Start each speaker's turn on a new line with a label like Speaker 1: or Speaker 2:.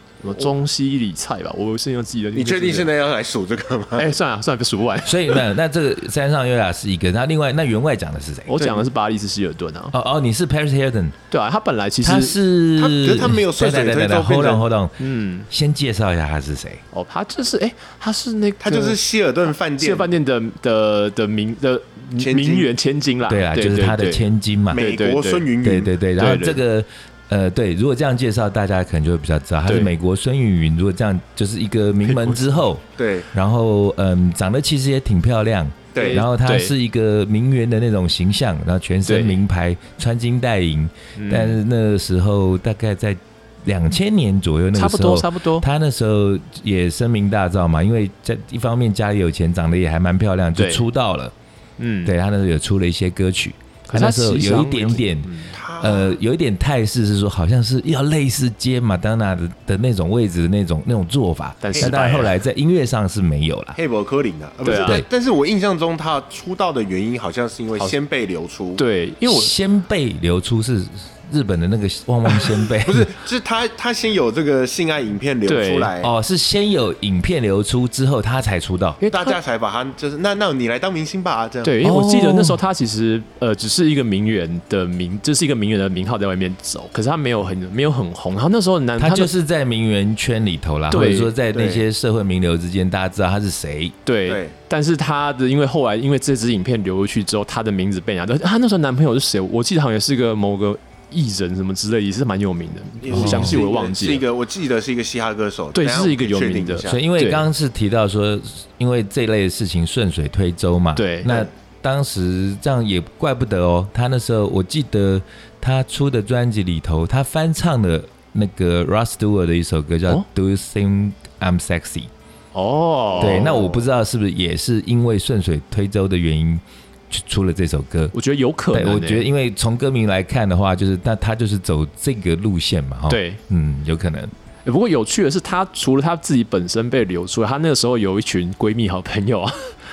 Speaker 1: 什么中西里菜吧，我是要记得。
Speaker 2: 你确定现
Speaker 1: 在？
Speaker 2: 在要来数这个吗？
Speaker 1: 哎，算了算了，数不完。
Speaker 3: 所以那那这个山上优雅是一个，那另外那员外讲的是谁？
Speaker 1: 我讲的是巴黎斯希尔顿啊，
Speaker 3: 哦哦，你是 Paris Hilton，
Speaker 1: 对啊，他本来其实
Speaker 3: 他是
Speaker 2: 他可是他没有顺水
Speaker 3: 对对对对
Speaker 2: 推舟变
Speaker 3: Hold on
Speaker 2: 成
Speaker 3: Hold on，
Speaker 1: 嗯，
Speaker 3: 先介绍一下他是谁。
Speaker 1: 哦，他就是哎，他是那个
Speaker 2: 他就是希尔顿饭
Speaker 1: 谢
Speaker 2: 店，
Speaker 1: 饭店的的的名的
Speaker 2: 千金
Speaker 1: 名媛千金啦，
Speaker 3: 对啦，就是他的千金嘛。
Speaker 2: 美
Speaker 1: 对对
Speaker 2: 国
Speaker 1: 对
Speaker 2: 孙云云，
Speaker 3: 对对对，然后
Speaker 1: 对
Speaker 3: 这
Speaker 1: 对
Speaker 3: 个呃，对，如果这样介绍，大家可能就会比较知道，他是
Speaker 1: 对
Speaker 3: 美国孙云云。如果这样，就是一个名门之后，
Speaker 2: 对
Speaker 3: 然后嗯，长得其实也挺漂亮，
Speaker 2: 对
Speaker 3: 然后她
Speaker 1: 对
Speaker 3: 是一个名媛的那种形象，然后全身
Speaker 1: 对
Speaker 3: 名牌，穿金戴银。
Speaker 1: 嗯
Speaker 3: 但是那个时候大概在两千年左右，那
Speaker 1: 差
Speaker 3: 个
Speaker 1: 不
Speaker 3: 时
Speaker 1: 多
Speaker 3: 候。
Speaker 1: 差不多，
Speaker 3: 她那时候也声名大噪嘛，因为在一方面家里有钱，长得也还蛮漂亮，就
Speaker 1: 对
Speaker 3: 出道了。
Speaker 1: 嗯，
Speaker 3: 对她那时候有出了一些歌曲，
Speaker 1: 可是他
Speaker 3: 那时候
Speaker 1: 其实
Speaker 3: 有一
Speaker 1: 好像
Speaker 3: 点点
Speaker 2: 他
Speaker 3: 呃，有一点态势是说，好像是要类似接马丹娜的的那种位置的那种那种做法，
Speaker 1: 但
Speaker 3: 但
Speaker 1: 失败
Speaker 3: 当然
Speaker 1: 了
Speaker 3: 后来在音乐上是没有啦。
Speaker 2: 黑伯科林啊，呃不
Speaker 1: 对
Speaker 2: 是
Speaker 1: 啊，
Speaker 2: 但但是我印象中他出道的原因好像是因为
Speaker 1: 好
Speaker 2: 先被流出，，
Speaker 1: 对，因为我
Speaker 3: 先辈流出是日本的那个旺旺先 辈，不
Speaker 2: 不是，就是他他先有这个性爱影片流出来，
Speaker 3: 哦，是先有影片流出之后他才出道
Speaker 1: 因为
Speaker 2: 大
Speaker 1: 他
Speaker 2: 家才把他就是那那你来当明星吧，这样，
Speaker 1: 对，因为我记得那时
Speaker 3: 哦
Speaker 1: 候他其实呃只是一个名媛的名，就是一个名媛的名号在外面走，可是他没有很没有很红。然后那时候男
Speaker 3: 他就是是在名媛圈里头啦，
Speaker 1: 对
Speaker 3: 或者说在那
Speaker 2: 对
Speaker 3: 些社会名流之间，大家知道他是谁。
Speaker 1: 对，
Speaker 2: 对
Speaker 1: 但是他的因为后来因为这支影片流出去之后，他的名字被拿掉。啊他那时候男朋友是谁？我记得好像也是个某个艺人什么之类，也是蛮有名的，哦
Speaker 2: 也是
Speaker 1: 详细
Speaker 2: 是一
Speaker 1: 我
Speaker 2: 个
Speaker 1: 忘记了。
Speaker 2: 是一个我记得是一个嘻哈歌手，
Speaker 1: 对
Speaker 2: 等下
Speaker 1: 是一个有
Speaker 2: 我可以
Speaker 1: 名的
Speaker 2: 确定一下
Speaker 3: 所以因为
Speaker 1: 对
Speaker 3: 刚刚是提到说，因为这类的事情顺水推舟嘛，
Speaker 1: 对
Speaker 3: 那当时这样也怪不得哦。他那时候我记得他出的专辑里头，他翻唱的那个 Rod Stewart 的一首歌叫《
Speaker 1: 哦
Speaker 3: Do You Think I'm Sexy》。
Speaker 1: 哦，
Speaker 3: 对，那我不知道是不是也是因为顺水推舟的原因去出了这首歌。
Speaker 1: 我觉得有可能
Speaker 3: 对，
Speaker 1: 欸、
Speaker 3: 我觉得因为从歌名来看的话，就是那他就是走这个路线嘛，哈。，
Speaker 1: 对、
Speaker 3: 嗯，有可能。
Speaker 1: 欸不过有趣的是，她除了她自己本身被流出来，她那个时候有一群闺蜜好朋友啊，